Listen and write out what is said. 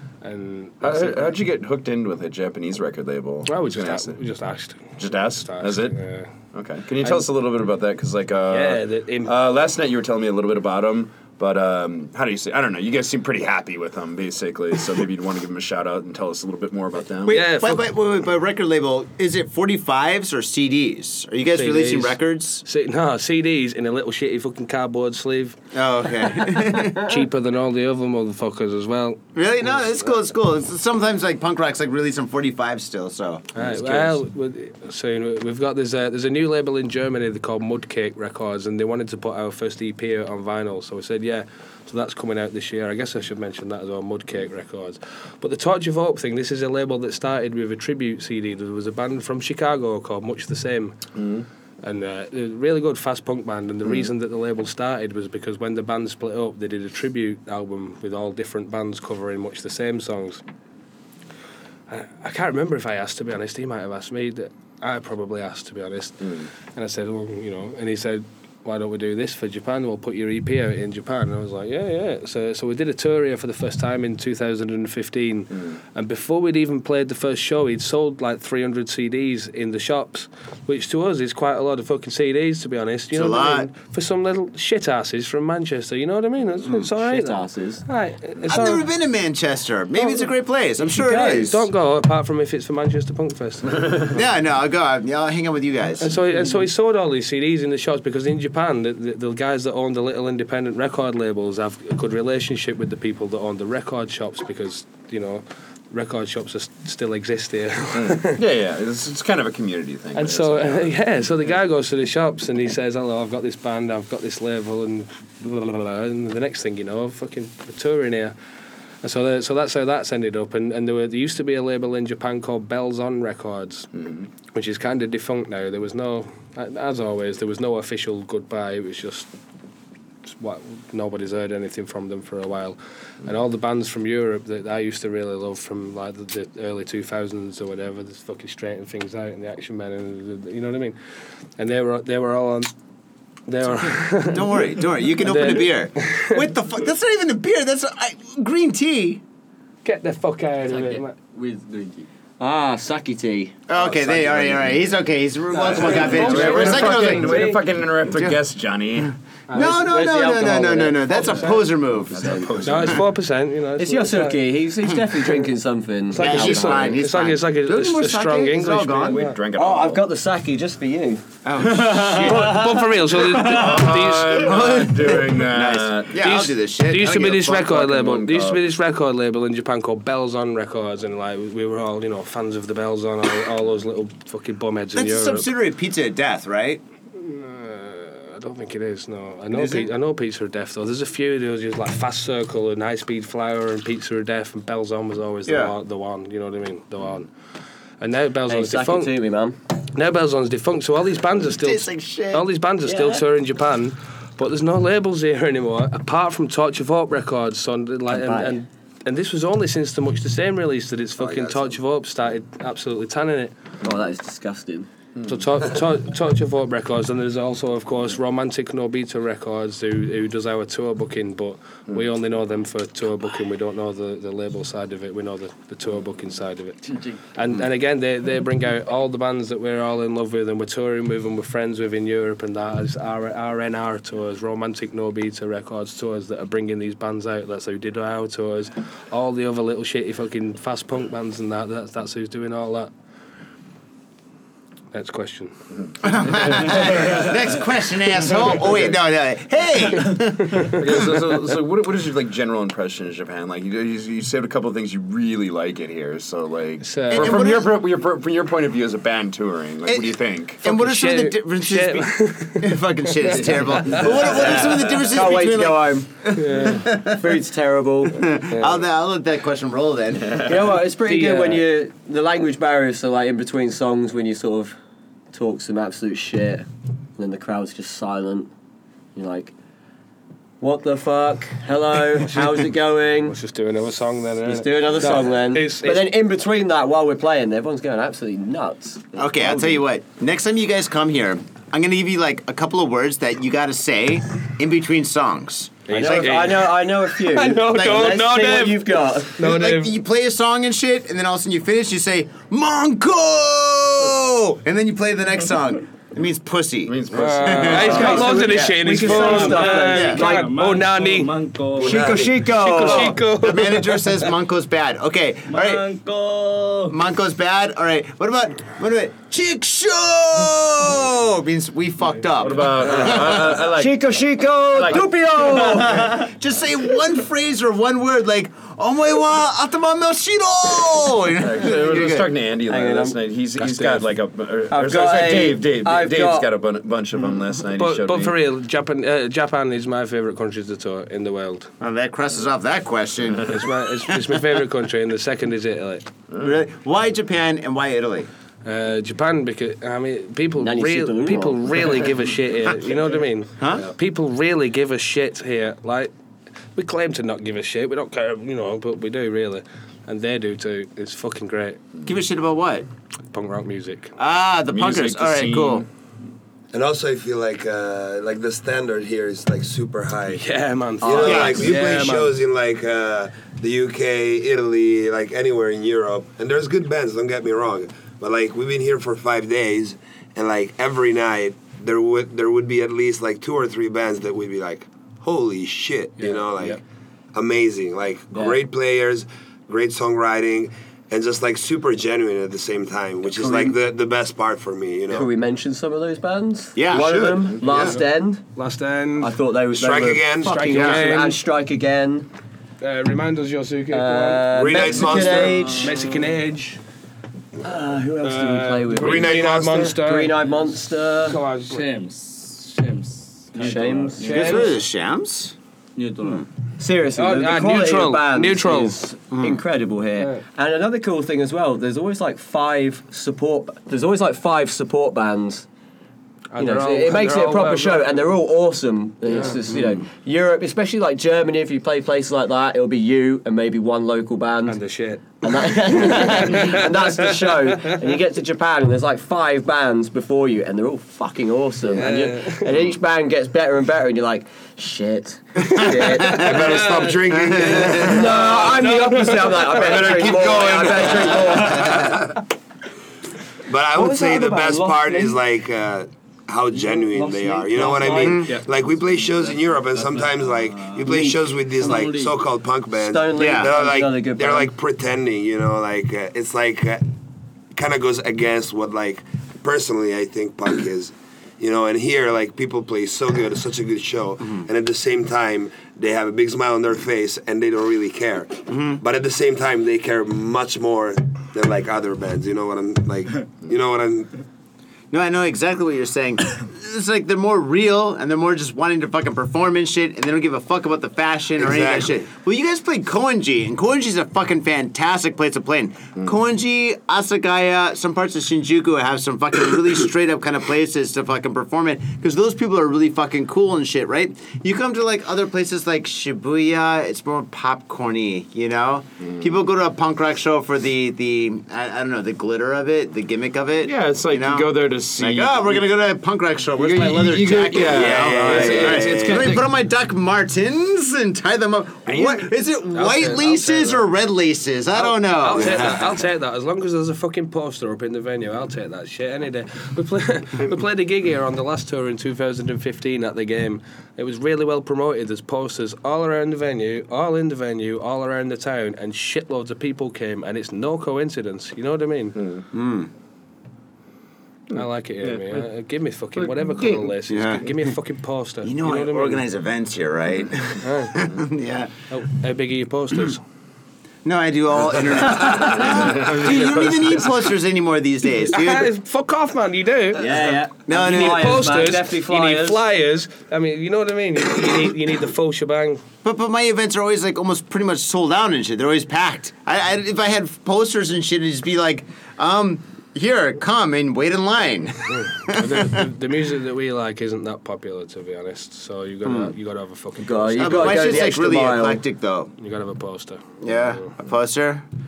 And How, that's it. how'd you get hooked in with a Japanese record label? well, we I was just, gonna asked, ask we that. just asked. Just asked. asked, That's it. yeah. Okay. Can you tell us a little bit about that? Because like, uh, Yeah, the- in- uh, last night you were telling me a little bit about them, but um, how do you say? I don't know. You guys seem pretty happy with them, basically. So maybe you'd want to give them a shout out and tell us a little bit more about them. Wait, Yeah, wait, fuck- wait, wait, wait, but record label, is it 45s or CDs? Are you guys releasing CDs. records? See, no, CDs in a little shitty fucking cardboard sleeve. Oh, okay. Cheaper than all the other motherfuckers as well. really? No, it's cool, it's cool. It's, sometimes, like, punk rock's, like, releasing 45 still, so. Right, well, with- soon we- we've got there's a, there's a new label in Germany they're called Mudcake Records, and they wanted to put our first EP out on vinyl. So we said, yeah, so that's coming out this year. I guess I should mention that as well, Mudcake Records. But the Torch of Hope thing, this is a label that started with a tribute CD. There was a band from Chicago called Much the Same. And uh, a really good fast punk band, and the reason that the label started was because when the band split up, they did a tribute album with all different bands covering much the same songs. I can't remember if I asked to be honest. He might have asked me. That I probably asked to be honest. Hmm. And I said, well, you know, and he said, why don't we do this for Japan? We'll put your EP out in Japan. And I was like, yeah, yeah. So so we did a tour here for the first time in 2015. Hmm. And before we'd even played the first show, he'd sold like 300 CDs in the shops, which to us is quite a lot of fucking CDs to be honest. You It's know a what I lot. mean? For some little shit asses from Manchester. You know what I mean? It's, it's all right. Shit asses. Right. uh, It's Hmm. I've all- never been to Manchester. Maybe it's a great place. I'm sure it Oh. Guys, is. Don't go apart from if it's for Manchester Punk Fest. Yeah, no, I'll go. I'll I'll hang out with you And guys. so, and so he sold all these CDs in the shops because in Japan, the, the, the guys that own the little independent record labels have a good relationship with the people that own the record shops because you know record shops are s- still exist here. Yeah, yeah. It's, it's kind of a community thing. and but so it's- yeah, so the guy goes to the shops and he says, "Hello, I've got this band, I've got this label," and blah, blah, blah, blah. and the next thing you know, fucking we're touring here. And so, the, so that's how that's ended up. And, and there, were, there used to be a label in Japan called Bells On Records, which is kind of defunct now. There was no, as always, there was no official goodbye. It was just what nobody's heard anything from them for a while. And all the bands from Europe that I used to really love from like the, the early 2000s or whatever, the fucking Straighten Things Out and the Action Men, and the, you know what I mean? And they were they were all on. They were Don't worry, don't worry. You can And open a then- beer. What the fuck? That's not even a beer. That's a, I, green tea. get the fuck out of it. man. With Ah, sake tea. Oh, Oh, Okay, they all right, all right. He's okay. He's multiple got it's- bitch. it's- We're it's- second it's- only. it's- Way to fucking interrupt a guest, Johnny. No, no, no, where's the no, no, alcohol no, in no, it? no. That's a poser move. No, it's four percent. You know, It's like- Yosuke. He's, he's definitely drinking something. It's like, Yeah, a- he's it's like- fine, he's it's like it's like a, fine. Do a, you want a sake? strong It's English. all gone. We beer. drink it Oh, all. I've got the sake just for you. But, but for real, so the, the, these. I'm doing that. Yeah, I'll used- do this shit. There used I to don't be give a this fuck. fucking record label. one There used to be card. this record label in Japan called Bells On Records, and like we were all, you know, fans of the Bells On, all, all those little fucking bumheads in That's a Europe. subsidiary of Pizza at Death, right? I don't think it is. No, I know. Is it? Pe- I know Pizza of Death though. There's a few. There was just like Fast Circle and High Speed Flower and Pizza of Death and Bells On was always Yeah. the, one, the one. You know what I mean? The one. And now Bells Hey, On's sake defunct. to me, man. Now Bells On's defunct. So all these bands are still. Dissing shit. All these bands are still Yeah. touring Japan, but there's no labels here anymore apart from Torture of Hope Records. So like, and, Bye. and and this was only since the much the same release that it's Oh, fucking Torture of Hope started absolutely tanning it. Oh, that is disgusting. So Tor- Tor- Torture of Hope Records, and there's also of course Romantic Nobita Records who who does our tour booking, but we only know them for tour booking. We don't know the, the label side of it. We know the, the tour booking side of it. And and again, they, they bring out all the bands that we're all in love with and we're touring with and we're friends with in Europe and that is our RNR tours, Romantic No Beta Records tours that are bringing these bands out. That's who did our tours. All the other little shitty fucking fast punk bands and that. That's that's who's doing all that. Next question. Next question, asshole. Oh wait, no, no. Hey, Okay, so, so, so what, what is your like general impression of Japan? Like you, you, you said a couple of things you really like it here. So like So- from, And from what your, is- pro- your pro- from your point of view as a band touring, like And- what do you think? and what are some of the shit. differences? Shit. be- fucking shit is terrible. But what, are- what are some of the differences Can't wait to between? go Like, home. Food's terrible. you I'll, I'll let that question roll then. know what? It's pretty The, good when uh, you the language barriers are like in between songs when you sort of talk some absolute shit, and then the crowd's just silent. You're like, "What the fuck? Hello, how's it going?" Let's just do another song then. Let's innit? do another No, song then. It's, but it's- then in between that, while we're playing, everyone's going absolutely nuts. Okay, I'll tell you what. Next time you guys come here, I'm gonna give you like a couple of words that you gotta say in between songs. I know, I know, I know a few. I know, Like, don't, Let's no, see Dave. what you've got. No, like Dave. you play a song and shit, and then all of a sudden you finish, you say Monko, and then you play the next song. It means pussy. It means Uh, person. he's got Okay, so loads of we this get- shit in we his can say phone. stuff Uh, then. Yeah. Like, oh, Nani. Manco. Chico, Chico. Oh. the Chico. manager says Monko's bad. Okay, all right. Manco. Monko's bad. All right. What about what about Chick Show? means we fucked up. What about uh, I, I, I like Chico, Chico, Like- Dupio. Just say one phrase or one word like "Omoe wa atama no shiro." Actually, I was- I You're was good. talking to Andy Hang on, last I'm- night. He's he's That's got Dave. like a. Or, or, I've sorry, got sorry, a- Dave. Dave. I've Dave's got- got, a bun- bunch of them last night. he But, showed but me. for real, Japan, uh, Japan is my favourite country to tour in the world. Well, that crosses off that question. It's my, it's, it's my favourite country, and the second is Italy. Really? Why Japan and why Italy? Uh, Japan, because I mean, people Nanny really, Sidoruma. people really give a shit here. You know what I mean? Huh? People really give a shit here. Like, we claim to not give a shit. We don't care, you know, but we do really, and they do too. It's fucking great. Give a shit about what? Punk rock music. Ah, the Music, punkers. the All right, scene. cool. And also, I feel like uh, like the standard here is like super high. Yeah, man. You know, Oh, fuck like Oh, you yeah, play man. shows in like uh, the UK, Italy, like anywhere in Europe, and there's good bands. Don't get me wrong, but like we've been here for five days, and like every night there would there would be at least like two or three bands that would be like, holy shit, you Yeah, know, like yeah. amazing, like great players, great songwriting, and just like super genuine at the same time, which is like the the best part for me, you know. Can we mention some of those bands? Yeah, one should. of them, Last End. Last end. I thought they, was- they Strike were Again. fucking Strike awesome. Again. and Strike Again. Uh, remind us, Yosuke. Uh, Green Eyed Mexican Monster. Age. Mexican Age. Uh, who else did we play with? Green Eyed Monster. Green Eyed Monster. Collage. Shames. Shames. Shames. You guys really the shams? Neutral. Seriously, Oh, the, the uh, quality neutral, of bands neutral. is Mm. incredible here. And another cool thing as well, there's always like five support. There's always like five support bands. You And know, they're so all- it and makes they're it a all proper well show, done. and they're all awesome. It's just you know Europe, especially like Germany. If you play places like that, it'll be you and maybe one local band, And the shit. and, that, and that's the show. And you get to Japan, and there's like five bands before you, and they're all fucking awesome. And, you, and each band gets better and better, and you're like, shit, shit. I better stop drinking. No, I'm the opposite. I'm like, I better, better drink keep more. going. I better drink more. But I would was that say other the band? best Lost part Link? is like uh, how genuine Lost they Link? are. You know what I Lost mean? Link? Yeah. Like we play shows in Europe, and sometimes like uh, you play shows with these like Link. so-called punk bands. Stone Link Yeah, is they're another like good they're band. like pretending. You know, like uh, it's like uh, kind of goes against what like personally I think punk is. You know, and here like people play so good, it's such a good show, and at the same time they have a big smile on their face and they don't really care. But at the same time they care much more than like other bands. You know what I'm like? You know what I'm? No, I know exactly what you're saying. it's like they're more real and they're more just wanting to fucking perform and shit, and they don't give a fuck about the fashion or any of that Exactly. shit. Well, you guys played Koenji, and Koenji's a fucking fantastic place to play in. Mm. Koenji, Asakaya, some parts of Shinjuku have some fucking really straight up kind of places to fucking perform in, because those people are really fucking cool and shit, right? You come to like other places like Shibuya, it's more popcorny, you know? Mm. People go to a punk rock show for the, the I, I don't know, the glitter of it, the gimmick of it. Yeah, it's like you, know? go there to see. Like, oh, we're gonna go to a punk rock show. Where's You- my you- leather you go- jacket? yeah, yeah, yeah, it's- yeah, it's- yeah, it's yeah, kinda yeah. like, put on my Doc Martens and tie them up. What is it? take White that, I'll laces take or red laces? I don't I'll know. take that. I'll take that. As long as there's a fucking poster up in the venue, I'll take that shit any day. We, play, we played a gig here on the last tour in 2015 at the game. It was really well promoted. There's posters all around the venue, all in the venue, all around the town, and shitloads of people came. And it's no coincidence. You know what I mean? Hmm. I like it here, Hmm. yeah, Give me fucking whatever colour laces. Yeah. Give me a fucking poster. You know, I what I mean? organize events here, right? yeah. Oh, how big are your posters? No, I do all internet. dude, you don't even need posters anymore these days, dude. Fuck off, man. You do. Yeah, yeah. No, You no, need no. flyers, man, posters. Definitely You need flyers. flyers. I mean, you know what I mean. You, you need you need the full shebang. But but my events are always like almost pretty much sold out and shit. They're always packed. I, I if I had posters and shit, it'd just be like, um, here, come and wait in line. the, the, the music that we like isn't that popular, to be honest. So you gotta you gotta have a fucking Got poster. you. Uh, gotta but my go shit's the like extra really mile. eclectic though. You gotta have a poster. Yeah, a poster.